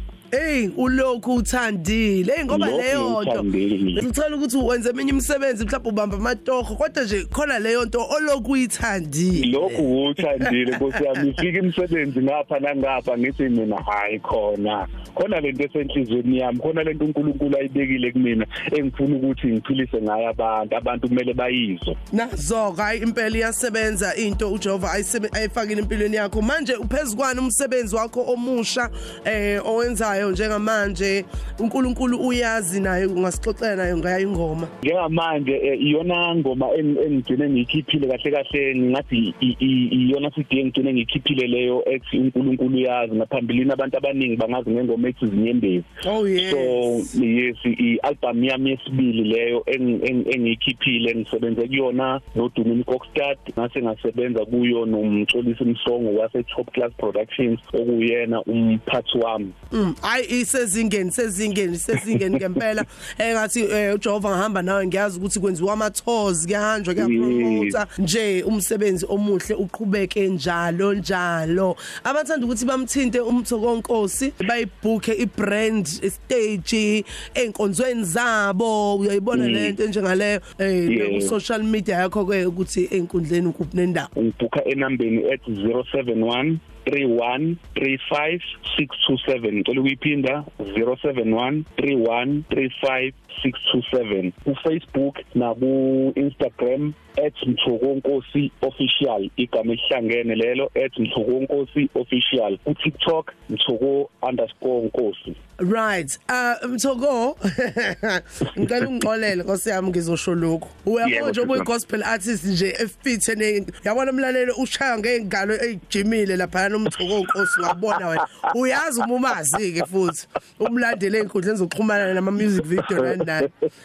Hey ulokhu uthandile. Hey ngoba Lokhu leyo nto ngikuthandile. ngicela ukuthi wenze eminye imisebenzi mhlawumbe ubamba amatoho kodwa nje khona leyo nto olokhu uyithandile. Lokhu uthandile nkosi yami ifika imisebenzi ngapha nangapha ngithi mina hayi khona. Khona lento esenhlizweni yami khona lento uNkulunkulu ayibekile kumina engifuna ukuthi ngiphilise ngayo abantu. Abantu kumele bayizwe. Nazo hayi impela iyasebenza into uJehova ayisebe- ayifakile empilweni yakho. Manje uphezukwana umsebenzi wakho omusha eh owenzayo njengamanje. uNkulunkulu uyazi naye ungasixoxela naye ngayo ingoma. Njengamanje eh, iyona ngoma eng- engigcine ngiyikhiphile kahle kahle ngingathi i- i- iyona CD engigcine ngiyikhiphile leyo ethi uNkulunkulu uyazi ngaphambilini abantu abaningi bangazi ngengoma ethi zinyembezi. Oh yes. So yes i-album yami yesibili leyo eng- eng- engiyikhiphile ngisebenze kuyona noDumini Kokstad ngase ngasebenza kuyo nomcolisi Msongo wase Top Class Productions okuyena umphathi wami. Mm, hayi isezingeni sezingeni sezingeni ngempela. Eh, Engathi eh, uJehova ngihamba nawe ngiyazi ukuthi kwenziwa ama tours kuyahanjwa kuyapromoter nje umsebenzi omuhle uqhubeke njalo njalo. Abathanda ukuthi bamthinte umthokonkosi bayibhuke ibrand stage enkonzweni zabo. Uyayibona lento mm. njengaleyo eh social media yakho ke ukuthi einkundleni ukuphi nendawo? Ubhuka enambeni 0717 0713135627 ngicela ukuyiphinda 0713135627 627 ku Facebook na ku Instagram @mthokonkosi official igama elihlangene lelo @mthokonkosi official ku TikTok mthoko_nkosi Right. Uh Mthoko ngicela ungixolele Nkosi yami ngizosho lokho. Uyabona Yebo, nje ubuyi sisi. gospel artist nje efithe ne yabona umlaleli ushaya ngeingalo ejimile lapha nomthoko Nkosi ngabona wena. Uyazi uma umazi ke futhi umlandele einkundleni zokuxhumana nama music video nani nani.